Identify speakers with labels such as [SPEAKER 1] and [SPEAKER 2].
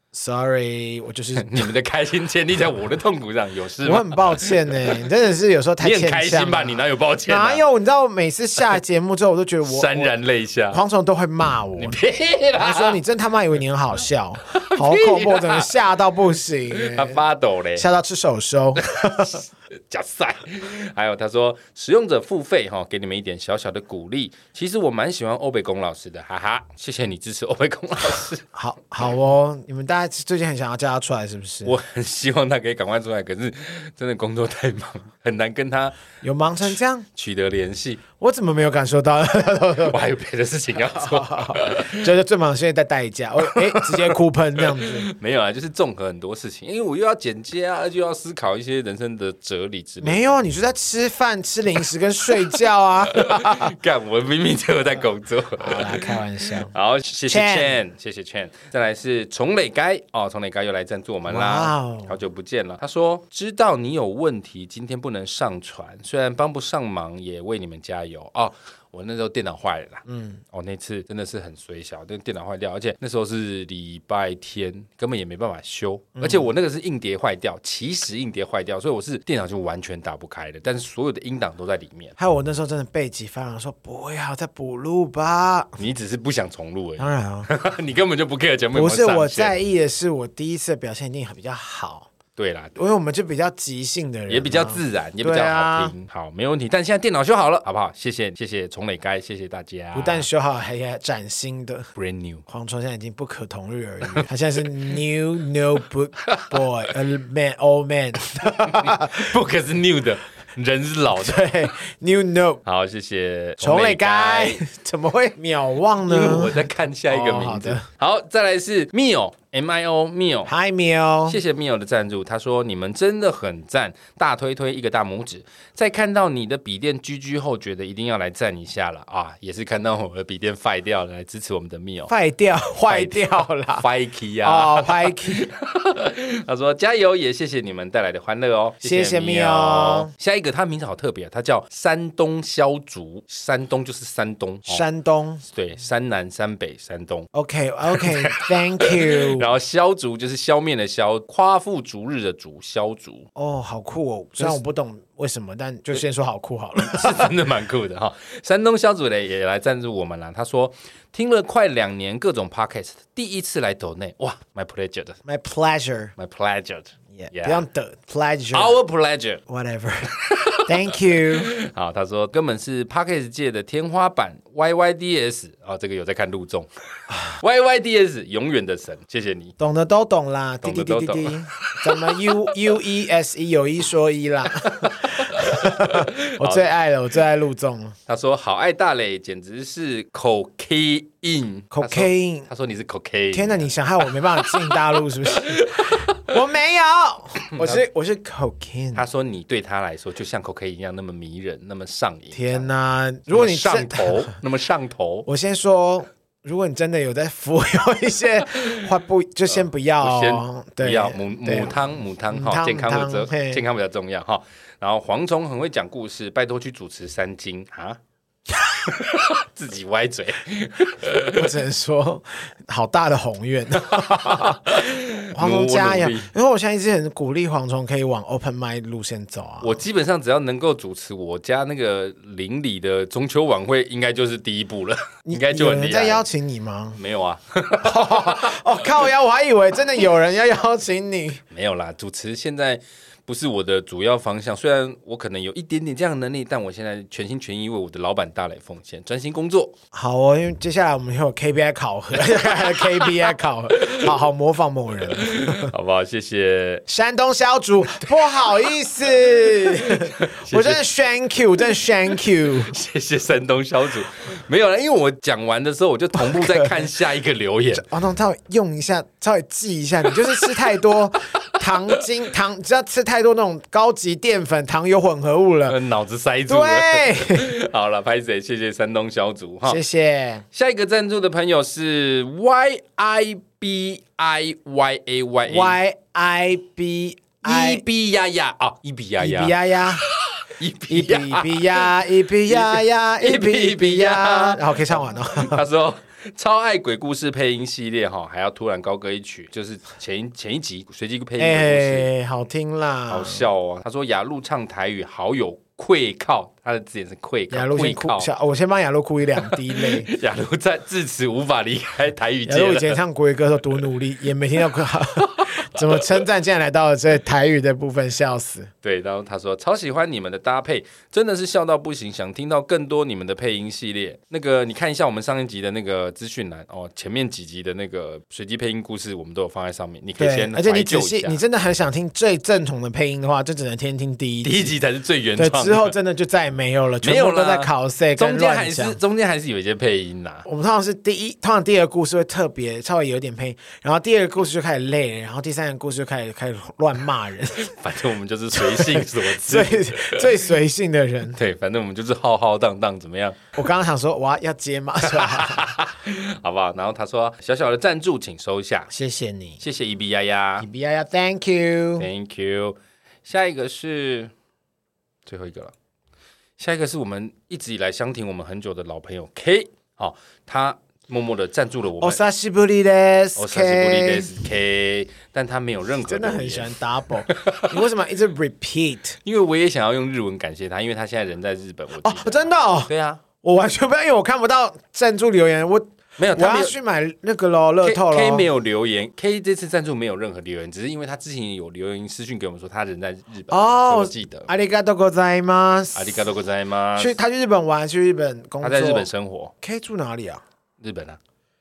[SPEAKER 1] Sorry，我就是
[SPEAKER 2] 你们的开心建立在我的痛苦上，有事
[SPEAKER 1] 我
[SPEAKER 2] 吗？
[SPEAKER 1] 很抱歉呢，你真的是有时候太
[SPEAKER 2] 你
[SPEAKER 1] 欠
[SPEAKER 2] 很开
[SPEAKER 1] 呛
[SPEAKER 2] 心吧？
[SPEAKER 1] 了
[SPEAKER 2] 你哪有抱歉、啊？
[SPEAKER 1] 哪有？你知道，每次下节目之后，我都觉得我
[SPEAKER 2] 潸然泪下
[SPEAKER 1] 我？蝗虫都会骂我。
[SPEAKER 2] 啊你屁啦！
[SPEAKER 1] 他说：“你真他妈以为你很好笑， 好恐怖，我整个吓到不行、
[SPEAKER 2] 他发抖嘞，
[SPEAKER 1] 吓到吃手收。
[SPEAKER 2] 假赛。还有他说，使用者付费哈、给你们一点小小的鼓励。其实我蛮喜欢欧贝公老师的，哈哈，谢谢你支持欧贝公老师。
[SPEAKER 1] 好好哦，你们大家最近很想要叫他出来是不 是？
[SPEAKER 2] 我很希望他可以赶快出来，可是真的工作太忙，很难跟他
[SPEAKER 1] 有忙成这样，
[SPEAKER 2] 取得联 系。
[SPEAKER 1] 我怎么没有感受到？
[SPEAKER 2] 我还有别的事情要做。
[SPEAKER 1] 就是最忙，现在在代驾，我哎、直接哭喷这 样子。
[SPEAKER 2] 没有啊，就是综合很多事情，因为我又要剪接啊，又要思考一些人生的哲理之类的。
[SPEAKER 1] 没有，你就在吃饭、吃零食跟睡觉啊。
[SPEAKER 2] 干，我明明就有在工作。
[SPEAKER 1] 好啦，开玩笑。
[SPEAKER 2] 好，谢谢
[SPEAKER 1] Chen
[SPEAKER 2] Chen，谢谢 Chen。再来是崇磊该哦，崇磊该又来赞助我们
[SPEAKER 1] 哇
[SPEAKER 2] 啦
[SPEAKER 1] 哦
[SPEAKER 2] 好久不见了。他说知道你有问题，今天不能上传，虽然帮不上忙，也为你们加油哦。我那时候电脑坏了啦，嗯，哦，那次真的是很衰小，那电脑坏掉，而且那时候是礼拜天，根本也没办法修，
[SPEAKER 1] 嗯
[SPEAKER 2] 而且我那个是硬碟坏掉，其实硬碟坏掉，所以我是电脑就完全打不开的，但是所有的音档都在里面，
[SPEAKER 1] 还有我那时候真的背脊发凉，说不要再补录吧。
[SPEAKER 2] 你只是不想重录而已，
[SPEAKER 1] 当然啊、
[SPEAKER 2] 你根本就不 care 节目有没有
[SPEAKER 1] 不是
[SPEAKER 2] 上
[SPEAKER 1] 我
[SPEAKER 2] 线
[SPEAKER 1] 在意的是，我第一次的表现一定很比较好，
[SPEAKER 2] 对啦，
[SPEAKER 1] 因为我们就比较即兴的人嘛，
[SPEAKER 2] 也比较自然，啊也比较好
[SPEAKER 1] 啊
[SPEAKER 2] 听。好，没问题。但现在电脑修好了，好不好？谢谢，谢谢崇磊该，谢谢大家。
[SPEAKER 1] 不但修好，还还崭新的。
[SPEAKER 2] brand new，
[SPEAKER 1] 蝗虫现在已经不可同日而语， 他现在是 new notebook boy，呃 man old man，
[SPEAKER 2] 不可是 new 的，人是老的。
[SPEAKER 1] 对 new note
[SPEAKER 2] 好，谢谢
[SPEAKER 1] 虫
[SPEAKER 2] 磊
[SPEAKER 1] 磊该怎么会渺望
[SPEAKER 2] 因为 我
[SPEAKER 1] 呢
[SPEAKER 2] 在看下一个名字
[SPEAKER 1] 哦。
[SPEAKER 2] 好，再来是 mio m i o mio。
[SPEAKER 1] ？Hi Miu，
[SPEAKER 2] 谢谢 Mio 的赞助，他说你们真的很赞，大推推一个大拇指。在看到你的笔电 GG 后，觉得一定要来赞一下了啊！也是看到我的笔电坏掉了，来支持我们的 Mio。
[SPEAKER 1] 坏 掉坏掉啦，
[SPEAKER 2] 坏 k 啊！
[SPEAKER 1] 哦 p i k
[SPEAKER 2] 他说：“加油，也谢谢你们带来的欢乐哦，
[SPEAKER 1] 谢谢
[SPEAKER 2] 喵。
[SPEAKER 1] 喵
[SPEAKER 2] 哦下一个他名字好特别啊，他叫山东萧族，山东就是山东，哦、
[SPEAKER 1] 山东
[SPEAKER 2] 对，山南、山北、山东。
[SPEAKER 1] ，OK OK，Thank you。
[SPEAKER 2] 然后萧族就是消灭的消，夸父逐日的逐，萧族
[SPEAKER 1] 哦，好酷哦！虽然我不懂为什么，但就先说好酷好 了。
[SPEAKER 2] 是真的蛮酷的哈、山东萧族嘞也来赞助我们啦。他说听了快两年各种 podcast，第一次来抖内，哇，my pleasure，my
[SPEAKER 1] My pleasure，Yeah，不用
[SPEAKER 2] pleasure，yeah，our
[SPEAKER 1] 的 pleasure，whatever。
[SPEAKER 2] pleasure。”
[SPEAKER 1] Thank you。
[SPEAKER 2] 好，啊他说根本是 p a c k a g e 界的天花板，YYDS 哦，这个有在看陆众，YYDS 永远的神，谢谢你。
[SPEAKER 1] 懂的都懂啦，滴
[SPEAKER 2] 懂
[SPEAKER 1] 滴
[SPEAKER 2] 的
[SPEAKER 1] 滴
[SPEAKER 2] 都
[SPEAKER 1] 滴
[SPEAKER 2] 懂
[SPEAKER 1] 滴，咱们 U U E S E 有一说一 啦。我最爱了，我最爱陆纵了。
[SPEAKER 2] 他说好爱大磊，简直是 cocaine，cocaine，
[SPEAKER 1] Cocaine
[SPEAKER 2] 他说你是 cocaine，
[SPEAKER 1] 天哪，你想害我没办法进大陆是不是？我没有，我是我是 cocaine。
[SPEAKER 2] 他说你对他来说就像 cocaine 一样那么迷人，那么上瘾，
[SPEAKER 1] 天哪，如果你
[SPEAKER 2] 那么上
[SPEAKER 1] 真
[SPEAKER 2] 头，那么上头，
[SPEAKER 1] 我先说，如果你真的有在服用 一些话不，就先不要、哦，
[SPEAKER 2] 呃不
[SPEAKER 1] 对，
[SPEAKER 2] 要母
[SPEAKER 1] 对
[SPEAKER 2] 母汤母汤
[SPEAKER 1] 母
[SPEAKER 2] 哈，
[SPEAKER 1] 汤
[SPEAKER 2] 健康
[SPEAKER 1] 母
[SPEAKER 2] 比较
[SPEAKER 1] 汤嘿
[SPEAKER 2] 健康比较重要哈。然后蝗虫很会讲故事，拜托去主持三金啊， 自己歪嘴。
[SPEAKER 1] 我只能说，好大的 宏愿。蝗
[SPEAKER 2] 努
[SPEAKER 1] 虫
[SPEAKER 2] 我
[SPEAKER 1] 加油！
[SPEAKER 2] 努力
[SPEAKER 1] 因为我现在一直很鼓励蝗虫可以往 open m i d 路线走啊。
[SPEAKER 2] 我基本上只要能够主持我家那个邻里的中秋晚会，应该就是第一步了，
[SPEAKER 1] 你
[SPEAKER 2] 应该就
[SPEAKER 1] 有
[SPEAKER 2] 很
[SPEAKER 1] 人
[SPEAKER 2] 厉
[SPEAKER 1] 在
[SPEAKER 2] 害
[SPEAKER 1] 邀
[SPEAKER 2] 了。
[SPEAKER 1] 请你吗？
[SPEAKER 2] 没有啊，
[SPEAKER 1] 哦靠呀！我还以为真的有人要邀请你。
[SPEAKER 2] 没有啦，主持现在不是我的主要方向。虽然我可能有一点点这样的能力，但我现在全心全意为我的老板大磊奉献，专心工作。
[SPEAKER 1] 好哦，因为接下来我们又有 KPI 考核 ，KPI 考核，好好模仿某人。
[SPEAKER 2] 好不好？谢谢。
[SPEAKER 1] 山东小主，不好意 思，我真的 thank you，真的 thank you。
[SPEAKER 2] 谢谢山东小组， 没有了，因为我讲完的时候，我就同步在看下一个留 言。
[SPEAKER 1] 哦，那稍微用一下，稍微记一下，你就是吃太多糖精糖，只要吃太多那种高级淀粉、糖油混合物了。
[SPEAKER 2] 呃脑子塞住了。
[SPEAKER 1] 对，
[SPEAKER 2] 好了，拍谁？谢谢山东小组哈
[SPEAKER 1] 谢。谢。
[SPEAKER 2] 下一个赞助的朋友是 Y I B I Y A Y A
[SPEAKER 1] Y I B
[SPEAKER 2] 伊
[SPEAKER 1] I
[SPEAKER 2] 比呀呀啊，伊比呀
[SPEAKER 1] 比
[SPEAKER 2] 呀，
[SPEAKER 1] 呀呀，
[SPEAKER 2] 伊
[SPEAKER 1] 一
[SPEAKER 2] 比呀
[SPEAKER 1] 比比呀，E 一比呀呀， 一比一比呀，然后可以唱完哦。
[SPEAKER 2] 他说超爱鬼故事配音系列哈，还要突然高歌一曲，就是前一前一集随机配音鬼故事。
[SPEAKER 1] 哎，好听啦
[SPEAKER 2] 好。笑哦！他说雅露唱台语好有愧靠，他的字眼是愧靠，
[SPEAKER 1] 雅露先
[SPEAKER 2] 愧
[SPEAKER 1] 哭
[SPEAKER 2] 靠。，
[SPEAKER 1] 小我先帮雅露哭一两滴泪。
[SPEAKER 2] 雅露在至此无法离开台 语
[SPEAKER 1] 雅
[SPEAKER 2] 界
[SPEAKER 1] 露以
[SPEAKER 2] 了。
[SPEAKER 1] 前唱国语歌的时候多努力，也没听到哭。 怎么称赞？竟然来到了这台语的部分，笑死。
[SPEAKER 2] 对，然后他说超喜欢你们的搭配，真的是笑到不行，想听到更多你们的配音系列。那个你看一下我们上一集的那个资讯栏哦，前面几集的那个随机配音故事我们都有放在上面，你可以
[SPEAKER 1] 对
[SPEAKER 2] 先，
[SPEAKER 1] 而且你
[SPEAKER 2] 怀旧
[SPEAKER 1] 仔
[SPEAKER 2] 一
[SPEAKER 1] 细
[SPEAKER 2] 下，
[SPEAKER 1] 你真的很想听最正统的配音的话，就只能天听第一
[SPEAKER 2] 第
[SPEAKER 1] 集。
[SPEAKER 2] 一集才是最原
[SPEAKER 1] 对，
[SPEAKER 2] 创
[SPEAKER 1] 之后
[SPEAKER 2] 的，
[SPEAKER 1] 真的就再也没有了，
[SPEAKER 2] 没有
[SPEAKER 1] 全部都
[SPEAKER 2] 啦
[SPEAKER 1] 在考试跟
[SPEAKER 2] 中间还
[SPEAKER 1] 乱
[SPEAKER 2] 是
[SPEAKER 1] 讲。
[SPEAKER 2] 中间还是有一些配音啦、
[SPEAKER 1] 我们通常是第一，通常第二个故事会特别稍微有点配音，然后第二个故事就开始累了，然后第三个故事就开始开始乱 骂人，
[SPEAKER 2] 反正我们就是随性所
[SPEAKER 1] 最
[SPEAKER 2] 致。
[SPEAKER 1] 最随性的人。
[SPEAKER 2] 对，反正我们就是浩浩荡荡，怎么样？
[SPEAKER 1] 我刚刚想说，哇，要接吗？是吧
[SPEAKER 2] 好不好？然后他说小小的赞助请收下，
[SPEAKER 1] 谢谢 你，
[SPEAKER 2] 谢谢伊比丫丫
[SPEAKER 1] 你不要要，Thank you。
[SPEAKER 2] ，Thank you。下一个是最后一个了，下一个是我们一直以来相挺我们很久的老朋友 K，好、哦，他默默的赞助了我
[SPEAKER 1] お
[SPEAKER 2] 们。
[SPEAKER 1] 久しぶりです。
[SPEAKER 2] 我三十不离
[SPEAKER 1] 哦 K
[SPEAKER 2] 的 K，但他没有任何
[SPEAKER 1] 真的
[SPEAKER 2] 留
[SPEAKER 1] 很
[SPEAKER 2] 言
[SPEAKER 1] 喜欢 double，你为什么一直 repeat？
[SPEAKER 2] 因为我也想要用日文感谢他，因为他现在人在日本。我
[SPEAKER 1] 哦
[SPEAKER 2] 记，得，
[SPEAKER 1] 真的哦，
[SPEAKER 2] 对啊，
[SPEAKER 1] 我完全不知道，因为我看不到赞助留言，我
[SPEAKER 2] 没有，
[SPEAKER 1] 我
[SPEAKER 2] 他没
[SPEAKER 1] 要
[SPEAKER 2] 有
[SPEAKER 1] 去买那个喽，乐
[SPEAKER 2] K
[SPEAKER 1] 透
[SPEAKER 2] K
[SPEAKER 1] 喽
[SPEAKER 2] 没。有留言，K 这次赞助没有任何留言，只是因为他之前有留言私讯给我们说他人在日本，所以我
[SPEAKER 1] 哦
[SPEAKER 2] 记得。
[SPEAKER 1] 阿里嘎多ございま
[SPEAKER 2] 阿里
[SPEAKER 1] す。
[SPEAKER 2] 嘎多ございます。
[SPEAKER 1] 去他去日本玩，去日本工
[SPEAKER 2] 他
[SPEAKER 1] 作。
[SPEAKER 2] 在日本生活，
[SPEAKER 1] K 住哪里啊？
[SPEAKER 2] 日本啊，